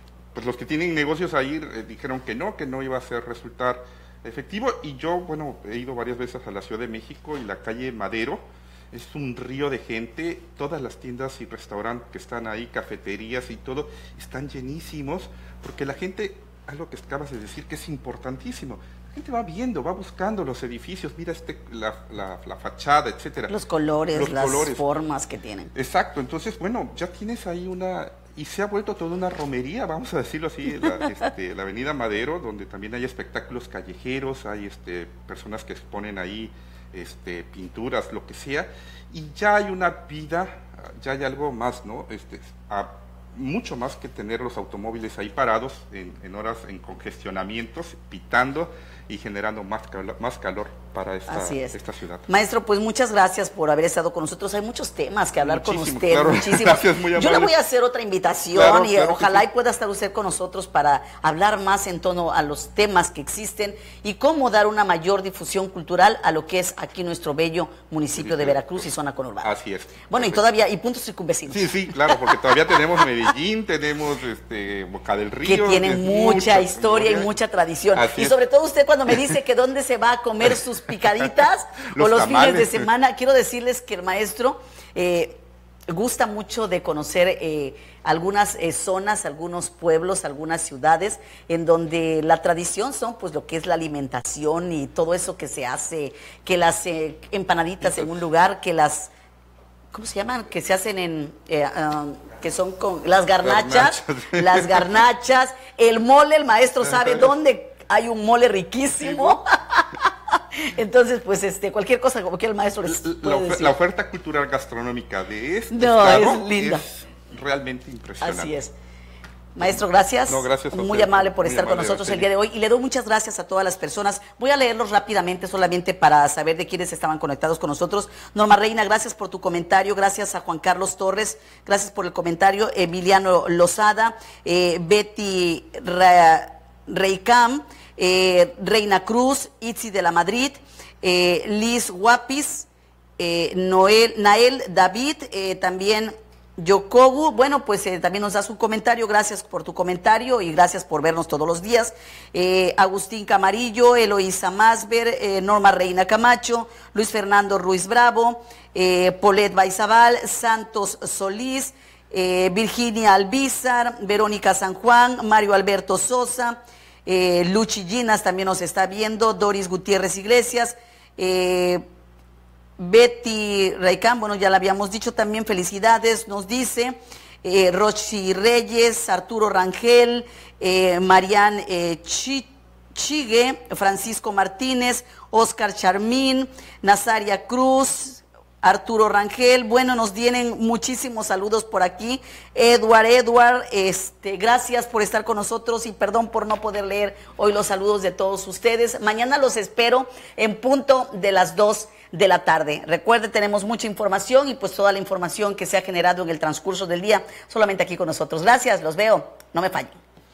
pues los que tienen negocios ahí dijeron que no, que no iba a ser resultar efectivo. Y yo, bueno, he ido varias veces a la Ciudad de México y la calle Madero, es un río de gente, todas las tiendas y restaurantes que están ahí, cafeterías y todo, están llenísimos, porque la gente, algo que acabas de decir que es importantísimo, La gente va viendo, va buscando los edificios, mira este, la, la, fachada, etcétera. Los colores, las formas que tienen. Exacto, entonces, bueno, ya tienes ahí una, y se ha vuelto toda una romería, vamos a decirlo así, la, este, la Avenida Madero, donde también hay espectáculos callejeros, hay este, personas que exponen ahí este, pinturas, lo que sea, y ya hay una vida, ya hay algo más, ¿no? Este, mucho más que tener los automóviles ahí parados en, en horas, en congestionamientos, pitando y generando más calor, más calor para esta, esta, ciudad. Maestro, pues muchas gracias por haber estado con nosotros. Hay muchos temas que hablar con usted, muchísimos. Yo le voy a hacer otra invitación y ojalá y pueda estar usted con nosotros para hablar más en torno a los temas que existen y cómo dar una mayor difusión cultural a lo que es aquí nuestro bello municipio de Veracruz y zona conurbana. Así es. Bueno, y todavía, y puntos circunvecinos. Sí, sí, claro, porque todavía tenemos Medellín, tenemos este, Boca del Río. Que tiene mucha, historia, y mucha tradición. y sobre todo usted cuando me dice que dónde se va a comer sus picaditas o los fines de semana, quiero decirles que el maestro eh, gusta mucho de conocer eh, algunas eh, zonas, algunos pueblos, algunas ciudades en donde la tradición son pues lo que es la alimentación y todo eso que se hace, que las empanaditas en un lugar, que las ¿cómo se llaman? Que se hacen en, ah, que son con las garnachas, las garnachas, el mole, el maestro sabe dónde hay un mole riquísimo. Entonces, pues este, cualquier cosa como que el maestro les puede la, oferta cultural gastronómica de este no, es, linda. realmente impresionante. Así es. Maestro, gracias. No, gracias Muy amable por estar con nosotros el día de hoy. Y le doy muchas gracias a todas las personas. Voy a leerlos rápidamente solamente para saber de quiénes estaban conectados con nosotros. Norma Reina, gracias por tu comentario. Gracias a Juan Carlos Torres. Gracias por el comentario. Emiliano Lozada. Eh, Betty Reicam. Eh, Reina Cruz, Itzi de la Madrid, eh, Liz Guapis, eh, Noel, Nael David, también Yokogu, bueno, pues también nos da su comentario, gracias por tu comentario y gracias por vernos todos los días. Agustín Camarillo, Eloísa Masber, Norma Reina Camacho, Luis Fernando Ruiz Bravo, Polet Baizabal, Santos Solís, Virginia Albizar, Verónica San Juan, Mario Alberto Sosa, eh, Luchi Ginas también nos está viendo, Doris Gutiérrez Iglesias, eh, Betty Raicán, bueno, ya la habíamos dicho también, felicidades, nos dice, eh, Rochi Reyes, Arturo Rangel, eh, Marian Chigue, Francisco Martínez, Oscar Charmín, Nazaria Cruz, Arturo Rangel, bueno, nos vienen muchísimos saludos por aquí. Edward, Edward, este, gracias por estar con nosotros y perdón por no poder leer hoy los saludos de todos ustedes. Mañana los espero en punto de las 2 de la tarde. Recuerde, tenemos mucha información y pues toda la información que se ha generado en el transcurso del día solamente aquí con nosotros. Gracias, los veo, no me fallen.